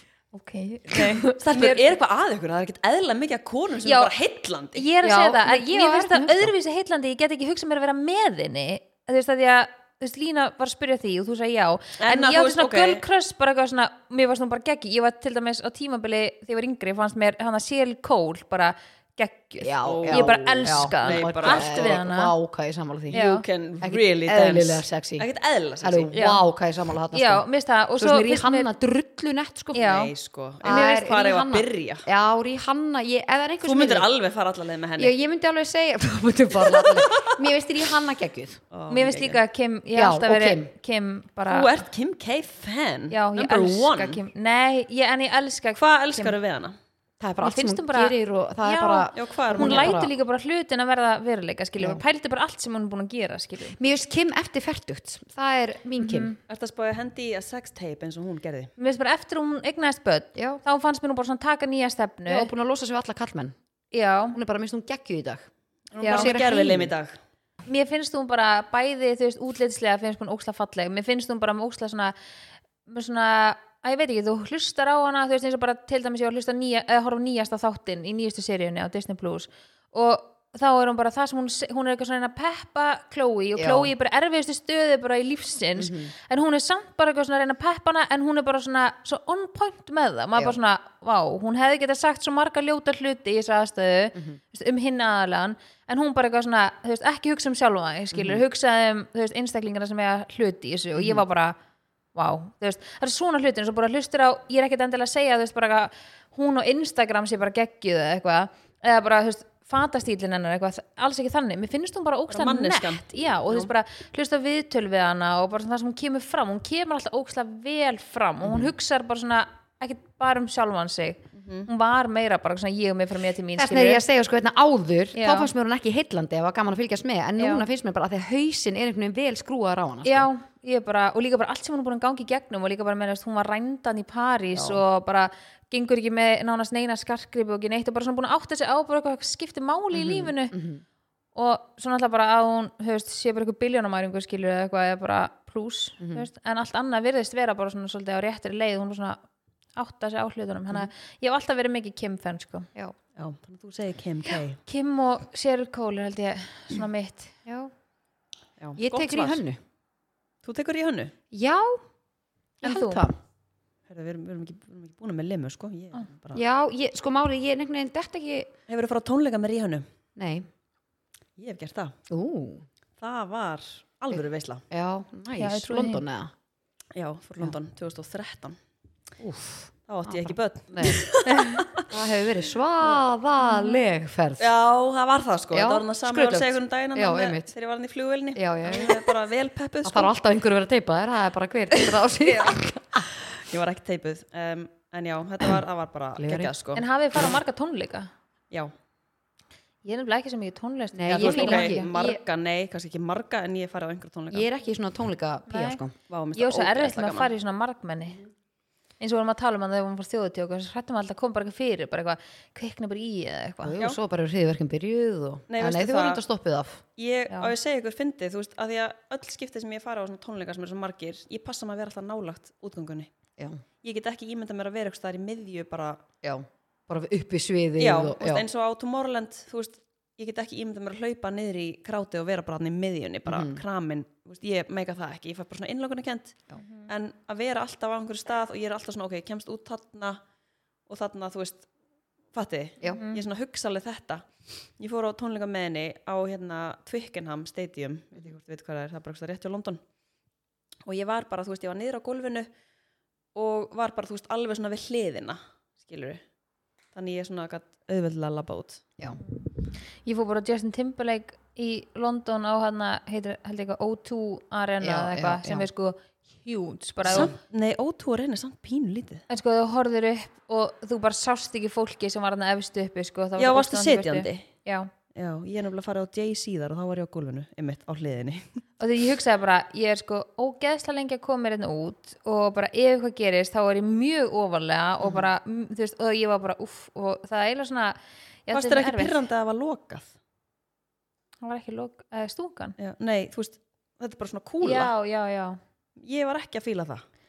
ok, nei, Stelpur, er eitthvað að ykkur, það er ekkert eðla mikið að konum sem Já. er bara heillandi ég er að Já, segja það nei, að ég mér finnst verður það hugsa. öðruvísi heitlandi ég get ekki hugsað mér að vera með henni þú veist að því að þú veist Lína var að spyrja því og þú sagði já en, að ég þú átti veist, svona ok. girl crush bara eitthvað svona mér var svona bara geggi, ég var til dæmis á tímabili þegar ég var yngri fannst mér hann að Sel Kól bara geggjuð Já, já, ég bara já. elska Nei, hana, bara- allt við hana Vá, hvað ég sammála því Já. You can Ekkert really dance eðlilega sexy. Ekkert eðla sexy Alveg, vá, hvað ég sammála þarna já, sko. mér finnst það og Svo svo sem er í finnst mér- hanna drullu nett sko Já. Nei, sko Það Mér er veist hvað er að Rihanna. byrja Já, í hanna, ég, ef það er einhver Þú sem myndir hefur- alveg fara allaveg með henni Ég, ég myndi alveg segja Þú myndir bara alveg- Mér veist þér í hanna geggjuð Ó, mér finnst geggjað. líka Kim, ég Já, hef alltaf og Kim. verið Kim bara, Þú ert Kim K fan já, ég Number elska one Kim nei, ég, en ég elska Hvað elskar við hana? það er bara Mér allt sem finnst hún hún bara- gerir og það Já. er bara Já, hvað er hún Hún er lætur bara- líka bara hlutin að verða veruleika Já. skiljum, hún pældi bara allt sem hún er búin að gera skiljum mér finnst Kim eftir færtugt það er mín Kim Er það spáði hendi í að sex tape eins og hún gerði? mér finnst bara eftir hún eignaðist börn já, þá fannst mér hún bara svona taka nýja stefnu já, og búin að losa sig við alla kallmenn já. hún er bara minnst hún geggju í dag Hún Já. var Sér með að gerfilegum heim. í dag. mér finnst hún bara bæði þú veist útlitslega finnst hún óksla falleg mér finnst hún bara með óksla svona með svona, að ég veit ekki, þú hlustar á hana þú veist eins og bara til dæmis ég var að hlusta á nýja, eða horfa á nýjasta þáttinn í nýjastu seríunni á Disney Plus og þá er hún bara það sem hún, se- hún er eitthvað svona að peppa Chloe og Já. Chloe er bara erfiðustu stöðu bara í lífsins Mhm. en hún er samt bara eitthvað svona að reyna að peppa hana en hún er bara svona svo on point með það maður Já. bara svona, vá, hún hefði geta sagt svo marga ljóta hluti í þessu aðstöðu Mhm. þú veist, um hinn aðalan en hún bara eitthvað svona, þú veist, ekki hugsa um sjálfa ég skilur, Mhm. hugsaði um, þú veist, einstaklingarna sem eiga hluti í þessu og ég var bara vá, þú veist, það er svona hlutin eins og bara hlustur á, ég er ekkert endilega að segja þú veist, bara eitthvað, hún og Instagram sé bara geggjuð eða eitthvað, eða bara, þú veist fatastílinn hennar eitthvað, alls ekki þannig mér finnst hún bara óksla Bara manneskjan. nett já, og þú veist bara, hlusta á viðtöl við hana og bara svona það sem hún kemur fram, hún kemur alltaf óksla vel fram og hún Mhm. hugsar bara svona ekkert bara um sjálfan sig hún var meira bara svona ég og mig frá mér til mín þess vegna skilurðu. er ég að segja sko hérna áður Já. þá fannst mér hún ekki heillandi og var gaman að fylgjast með en Já. núna finnst mér bara að því að hausin er einhvern veginn vel skrúaður á hana sko. Já, ég er bara, og líka bara allt sem hún er búin að gangi í gegnum og líka bara meðast hún var rændan í París og bara gengur ekki með nánast neina skarkripi og ekki neitt og bara svona búin að átta sig á bara eitthvað skipti máli Mhm, í lífinu og svona alltaf bara að hún höfst, sé bara eitthvað biljónamæringu skilur eða eitthvað eða bara plus Mhm. mm en allt annað virðist vera bara svona svolítið á réttri leið hún bara svona átta sig á hlutunum þannig að ég hef alltaf verið mikið Kim fan sko Mhm. Já. Já, þannig að þú segir Kim K. Kim og Cheryl Cole er held ég svona mitt Já. Já, ég gott tekur í svar. hönnu Þú tekur í hönnu? já, ég En held þú? það Herra, við erum, við erum ekki, við erum ekki búin með limu, sko. Ég, er bara... já, ég, sko máli, ég er einhvern veginn dett ekki Hefur þú farið á tónleika með ríhönnu? nei, Ég hef gert það. ú, Það var alvöru veisla. já, Já, ég næs trúi því. London eða Já, fór London 2013. Úf, Þá átti ég ekki börn. nei það hefur verið svaðaleg ferð Já, það var það sko. Já, það var hann að samar skrautlegt. segja hvernig daginn Já, hann með- einmitt. þegar ég var hann í flugvelni. Já, já. Það var bara vel peppuð það sko. þarf alltaf einhverju að vera teipa þér það er bara hver teipir það á sig Ég var ekki teipuð. Um, en já, þetta var, það var bara Gleri. geggjað sko. en hafið þið farið á marga tónleika? Já, Ég er nefnilega ekki sem ég tónlist Nei, Já, ég þú veist, fíla ok, ekki. Ég- marga, nei, kannski ekki marga, en ég hef farið á einhverja tónleika. ég er ekki svona tónleika pía Nei. sko Vá, mér finnst Ég var svo það erfitt ógeðslega með að gaman. fara í svona margmenni eins og við vorum að tala um hann þegar við vorum frá þjóðutjók og svo hrættum alltaf að koma bara eitthvað fyrir bara eitthvað, kvikna bara í eða eitthvað sko, og svo bara eru hriðverkinn byrjuð og... Nei, nei, nei veistu þau voru það- þetta stoppið af Ég, Já. á ég að segja ykkur fyndið, þú veist, að því að öll skipti sem ég fara á svona tónleika sem eru svo margir, ég passa maður að vera alltaf nálagt útgöngunni. já, Ég get ekki ímyndað mér að vera eitthvað þar í miðju bara, já, bara upp í sviði já, og, þú veist, eins og á Tomorrowland, þú veist, ég get ekki ímyndað mér að hlaupa niður í kráti og vera bara hann í miðjunni, bara mm. kramin, þú veist, ég meika það ekki, ég fæ bara svona innlokunni kent, Já. en að vera alltaf á einhverju stað og ég er alltaf svona, ok, ég kemst út þarna og þarna, þú veist, fatti, Já. ég Mhm. er svona hugsaleg þetta ég fór á tónleika með henni á hérna Twickenham Stadium veit ekki hvort þú veit hvað það er, það er bara eitthvað rétt hjá London og ég var bara, þú veist, ég var niður á gólfinu og var bara, þú veist, alveg svona við hliðina skilur þannig ég svona gætt auðveldlega labba út já, Ég fór bara á Justin Timberlake í London á hann heitir held ég eitthvað O2 Arena Já, eða eitthvað já, sem já. er sko huge bara samt, nei, O2 reynir samt pínu lítið en sko þú horfir upp og þú bara sást ekki fólki sem var hann efst uppi sko, það var já, svo varstu ógeðslega mikið uppi. setjandi Já, já, ég er nefnilega að fara á Jay síðar og þá var ég á gólfinu einmitt á hliðinni og þegar ég hugsaði bara ég er sko ógeðslega lengi að koma mér hérna út og bara ef eitthvað gerist þá er ég mjög ofarlega og bara mm, þú veist, og ég var bara uff og það er eiginlega svona ég, varstu ekki pyrrandi að það var lokað það var ekki lok, uh, stúkan já, nei, þú veist, þetta er bara svona kúla já, já, já ég var ekki að fíla það